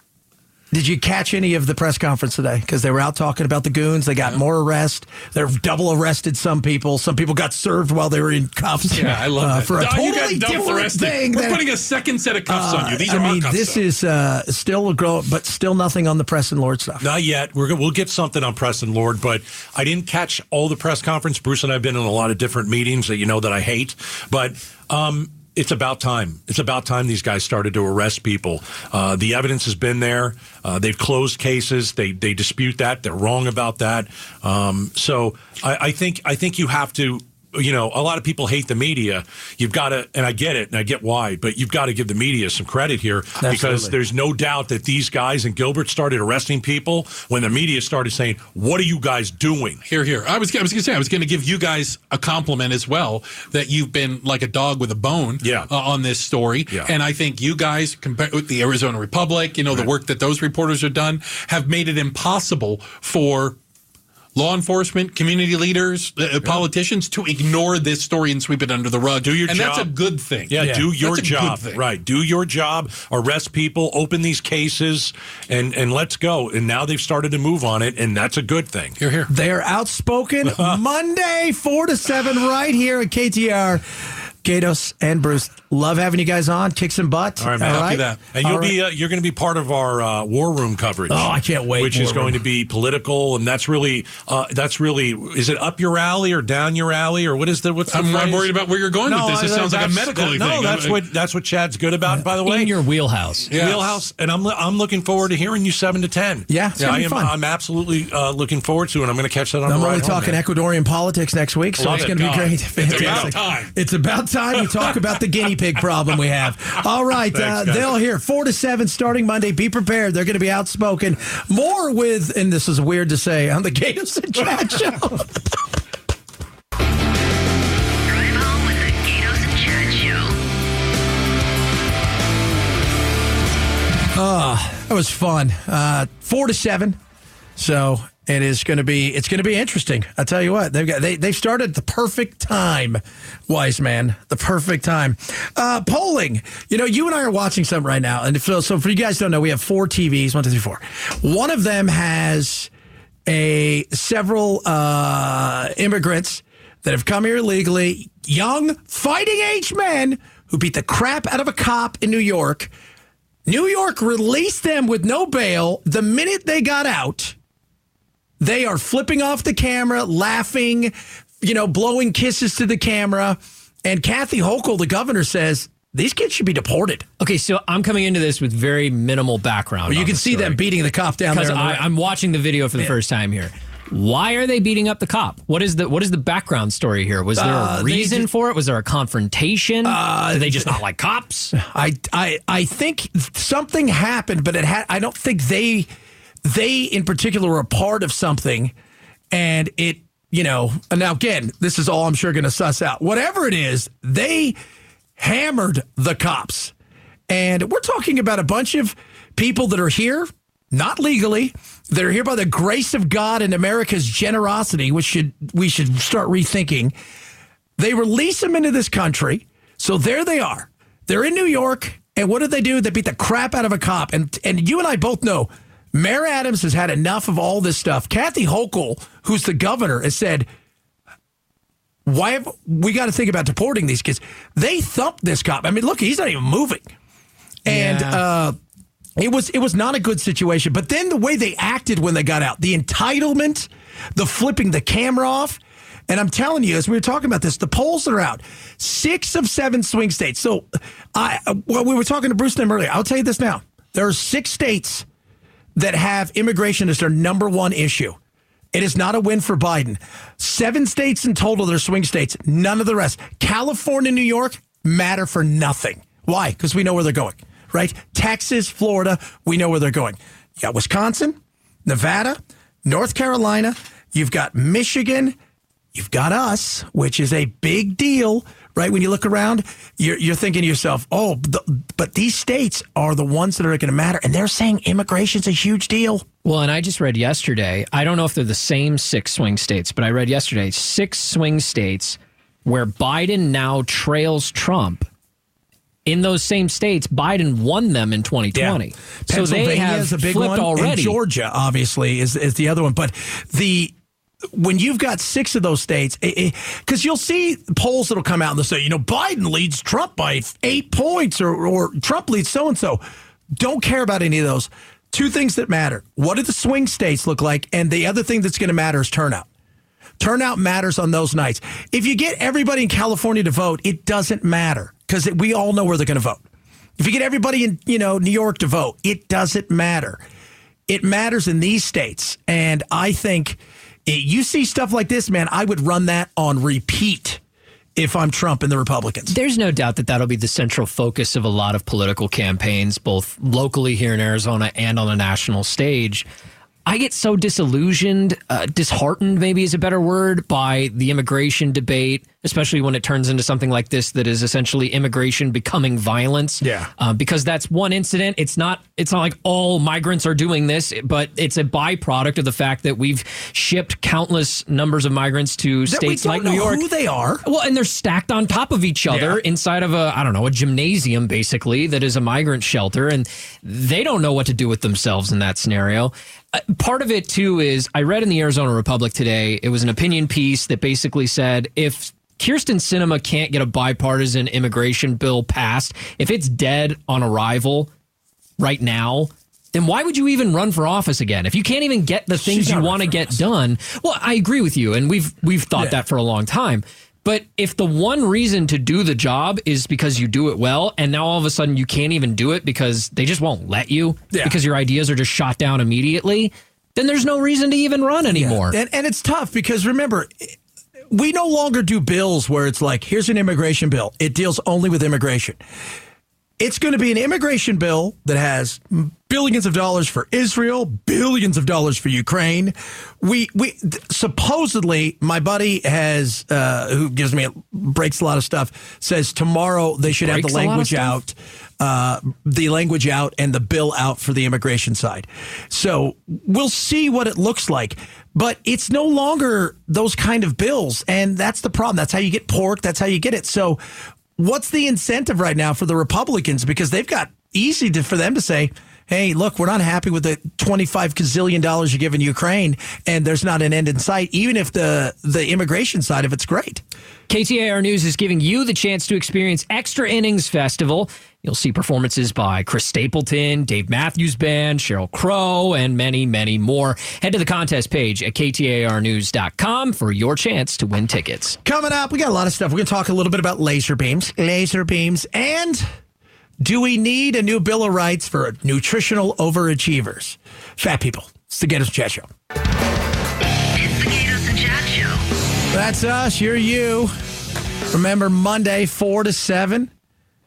Did you catch any of the press conference today? Because they were out talking about the goons. They got more arrest. They're double arrested. Some people. Some people got served while they were in cuffs. Yeah, I love uh, that. for a Oh, totally you got double different arrested. thing. We're than- putting a second set of cuffs on you. These I are mean, cuffs. this though. is uh, still a grow, but still nothing on the Preston Lord stuff. Not yet. We're we'll get something on Preston Lord, but I didn't catch all the press conference. Bruce and I've been in a lot of different meetings that you know that I hate, but um, it's about time. It's about time these guys started to arrest people. Uh, the evidence has been there. Uh, they've closed cases. They they dispute that. They're wrong about that. Um, so I, I think I think you have to. You know, a lot of people hate the media. You've got to, and I get it, and I get why, but you've got to give the media some credit here because there's no doubt that these guys and Gilbert started arresting people when the media started saying, "What are you guys doing?" Here, here. I was, I was going to say, I was going to give you guys a compliment as well that you've been like a dog with a bone Yeah. uh, on this story. Yeah. And I think you guys, compared with the Arizona Republic, you know, the work that those reporters have done, have made it impossible for law enforcement, community leaders, uh, politicians to ignore this story and sweep it under the rug. Do your job. and job. that's a good thing. Yeah, do your That's job. Right. Do your job. Arrest people, open these cases, and and let's go. And now they've started to move on it, and that's a good thing. Here, here. They're outspoken Monday, 4 to 7, right here at KTAR. Gatos and Bruce, love having you guys on. Kick some butt. All right, man. Copy that. And you'll All be uh, you're going to be part of our uh, war room coverage. Oh, I can't wait. Which is War going to be political, and that's really uh, that's really is it up your alley or down your alley or what is the what's the I'm, I'm worried about where you're going with this. It sounds like a medical that- thing. No, that's I'm- what that's what Chad's good about. By the way, in your wheelhouse. Yes. wheelhouse, and I'm I'm looking forward to hearing you seven to ten. Yeah, it's gonna I be am. fun. I'm absolutely uh, looking forward to it. I'm going to catch that on I'm the only ride talking man. Ecuadorian politics next week, so Love it's going to be God. great. It's about Fantastic. time. It's about time we talk about the guinea pig problem we have. All right, Thanks, uh, they'll hear four to seven starting Monday. Be prepared; they're going to be outspoken. More with, and this is weird to say on the Gatos and Chad show. Drive home with the Gatos and Chad Show. That was fun. Uh, four to seven. So it is going to be it's going to be interesting. I tell you what, they've got they they've started the perfect time, wise man, the perfect time. Uh, polling. You know, you and I are watching something right now, and so, so for you guys don't know, we have four TVs. One, two, three, four. One of them has a several uh, immigrants that have come here illegally, young fighting age men who beat the crap out of a cop in New York. New York released them with no bail. The minute they got out, they are flipping off the camera, laughing, you know, blowing kisses to the camera. And Kathy Hochul, the governor, says these kids should be deported. Okay, so I'm coming into this with very minimal background. you can see story. them beating the cop down there. the- I, I'm watching the video for the first time here. Why are they beating up the cop? What is the what is the background story here? Was there Uh, a reason just- for it? Was there a confrontation? Do they just not like cops? I, I, I think something happened, but it had. I don't think they, they in particular were a part of something, and it, you know. and Now again, this is all I'm sure going to suss out. Whatever it is, they hammered the cops, and we're talking about a bunch of people that are here, not legally. that are here by the grace of God and America's generosity, which should we should start rethinking. They release them into this country. So there they are. They're in New York. And what did they do? They beat the crap out of a cop. And and you and I both know Mayor Adams has had enough of all this stuff. Kathy Hochul, who's the governor, has said, why have we got to think about deporting these kids? They thumped this cop. I mean, look, he's not even moving. And Yeah. uh it was it was not a good situation. But then the way they acted when they got out, the entitlement, the flipping the camera off. And I'm telling you, as we were talking about this, the polls are out. Six of seven swing states. So I well, we were talking to Bruce them earlier. I'll tell you this now. There are six states that have immigration as their number one issue. It is not a win for Biden. Seven states in total that are swing states, none of the rest. California, New York matter for nothing. Why? Because we know where they're going, right? Texas, Florida, we know where they're going. You got Wisconsin, Nevada, North Carolina, you've got Michigan, you've got us, which is a big deal, right? When you look around, you're, you're thinking to yourself, oh, the, but these states are the ones that are going to matter. And they're saying immigration's a huge deal. Well, and I just read yesterday, I don't know if they're the same six swing states, but I read yesterday six swing states where Biden now trails Trump. In those same states, Biden won them in 2020. So Pennsylvania they have is a big flipped one. already. And Georgia, obviously, is is the other one. But the when you've got six of those states, because you'll see polls that'll come out and they'll say, you know, Biden leads Trump by eight points, or or Trump leads so and so. Don't care about any of those. Two things that matter: what do the swing states look like, and the other thing that's going to matter is turnout. Turnout matters on those nights. If you get everybody in California to vote, it doesn't matter because we all know where they're going to vote. If you get everybody in, you know, New York to vote, it doesn't matter. It matters in these states, and I think eh, you see stuff like this, man. I would run that on repeat if I'm Trump and the Republicans. There's no doubt that that'll be the central focus of a lot of political campaigns, both locally here in Arizona and on a national stage. I get so disillusioned, uh, disheartened, maybe is a better word, by the immigration debate, especially when it turns into something like this that is essentially immigration becoming violence. Yeah. Uh, because that's one incident. It's not. It's not like all migrants are doing this, but it's a byproduct of the fact that we've shipped countless numbers of migrants to That states like New York. who they are. Well, and they're stacked on top of each other Yeah. inside of a, I don't know, a gymnasium basically that is a migrant shelter. And they don't know what to do with themselves in that scenario. Uh, part of it, too, is I read in the Arizona Republic today, it was an opinion piece that basically said if Kyrsten Sinema can't get a bipartisan immigration bill passed, if it's dead on arrival right now, then why would you even run for office again? If you can't even get the things you want to get done, well, I agree with you, and we've we've thought Yeah. that for a long time. But if the one reason to do the job is because you do it well, and now all of a sudden you can't even do it because they just won't let you Yeah. because your ideas are just shot down immediately, then there's no reason to even run anymore. And, and it's tough because remember, we no longer do bills where it's like, here's an immigration bill. It deals only with immigration. It's going to be an immigration bill that has billions of dollars for Israel, billions of dollars for Ukraine. We we supposedly my buddy has uh, who gives me breaks a lot of stuff says tomorrow they should have the language out uh, the language out and the bill out for the immigration side. So we'll see what it looks like. But it's no longer those kind of bills. And that's the problem. That's how you get pork. That's how you get it. So what's the incentive right now for the Republicans? Because they've got easy to, for them to say, hey, look, we're not happy with the 25 gazillion dollars you're giving Ukraine, and there's not an end in sight, even if the, the immigration side of it's great. KTAR News is giving you the chance to experience Extra Innings Festival. You'll see performances by Chris Stapleton, Dave Matthews Band, Sheryl Crow, and many, many more. Head to the contest page at KTARnews.com for your chance to win tickets. Coming up, we got a lot of stuff. We're going to talk a little bit about laser beams, laser beams, and do we need a new Bill of Rights for nutritional overachievers? Fat people. It's the Get Us Chat Show. It's the Gatos and Chad Show. That's us. You're you. Remember, Monday, 4 to 7.